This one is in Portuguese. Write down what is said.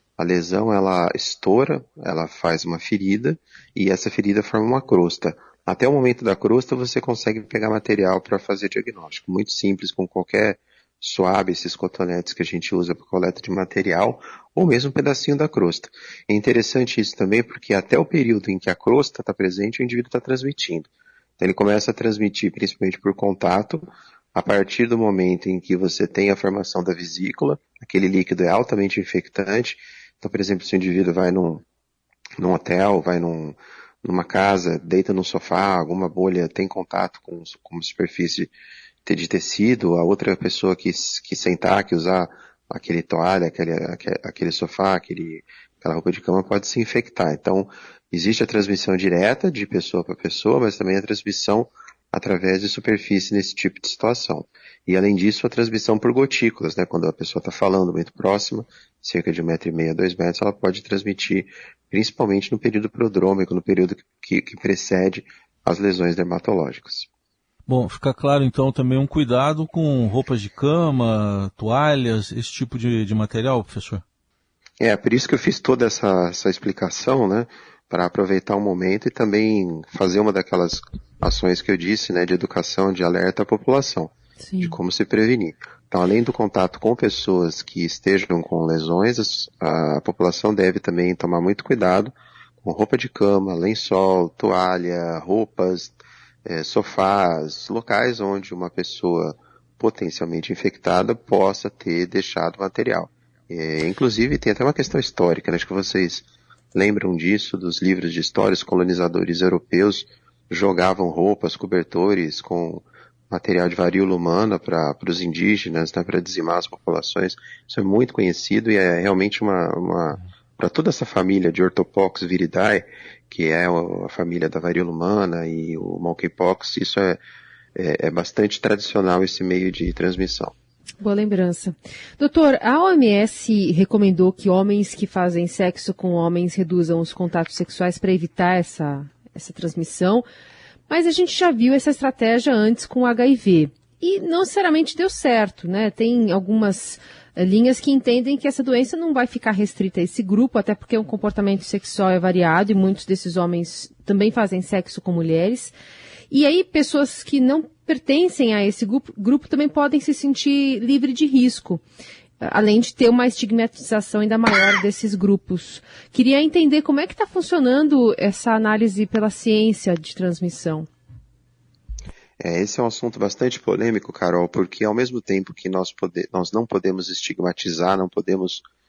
a lesão ela estoura, ela faz uma ferida e essa ferida forma uma crosta. Até o momento da crosta você consegue pegar material para fazer diagnóstico. Muito simples, com qualquer suave, esses cotonetes que a gente usa para coleta de material, ou mesmo um pedacinho da crosta. É interessante isso também porque até o período em que a crosta está presente, o indivíduo está transmitindo. Então ele começa a transmitir principalmente por contato, a partir do momento em que você tem a formação da vesícula, aquele líquido é altamente infectante, então, por exemplo, se o indivíduo vai num, num hotel, vai num, numa casa, deita no sofá, alguma bolha tem contato com, com uma superfície de tecido, a outra pessoa que, que sentar, que usar aquele toalha, aquele, aquele sofá, aquele, aquela roupa de cama pode se infectar. Então, existe a transmissão direta de pessoa para pessoa, mas também a transmissão através de superfície nesse tipo de situação. E além disso, a transmissão por gotículas, né? Quando a pessoa está falando muito próxima, cerca de um metro e meio dois metros, ela pode transmitir, principalmente no período prodrômico, no período que, que precede as lesões dermatológicas. Bom, fica claro então também um cuidado com roupas de cama, toalhas, esse tipo de, de material, professor? É, por isso que eu fiz toda essa, essa explicação, né? Para aproveitar o momento e também fazer uma daquelas ações que eu disse, né, de educação, de alerta à população, Sim. de como se prevenir. Então, além do contato com pessoas que estejam com lesões, a população deve também tomar muito cuidado com roupa de cama, lençol, toalha, roupas, é, sofás, locais onde uma pessoa potencialmente infectada possa ter deixado material. É, inclusive, tem até uma questão histórica, né? acho que vocês lembram disso, dos livros de história, os colonizadores europeus jogavam roupas, cobertores com material de varíola humana para os indígenas, né, para dizimar as populações. Isso é muito conhecido e é realmente uma, uma para toda essa família de Orthopox viridae, que é a família da varíola humana e o monkeypox, isso é, é, é bastante tradicional esse meio de transmissão. Boa lembrança. Doutor, a OMS recomendou que homens que fazem sexo com homens reduzam os contatos sexuais para evitar essa, essa transmissão, mas a gente já viu essa estratégia antes com o HIV. E não necessariamente deu certo, né? Tem algumas uh, linhas que entendem que essa doença não vai ficar restrita a esse grupo, até porque o comportamento sexual é variado e muitos desses homens também fazem sexo com mulheres. E aí, pessoas que não pertencem a esse grupo, grupo também podem se sentir livre de risco, além de ter uma estigmatização ainda maior desses grupos. Queria entender como é que está funcionando essa análise pela ciência de transmissão. É, esse é um assunto bastante polêmico, Carol, porque ao mesmo tempo que nós, pode, nós não podemos estigmatizar, não podemos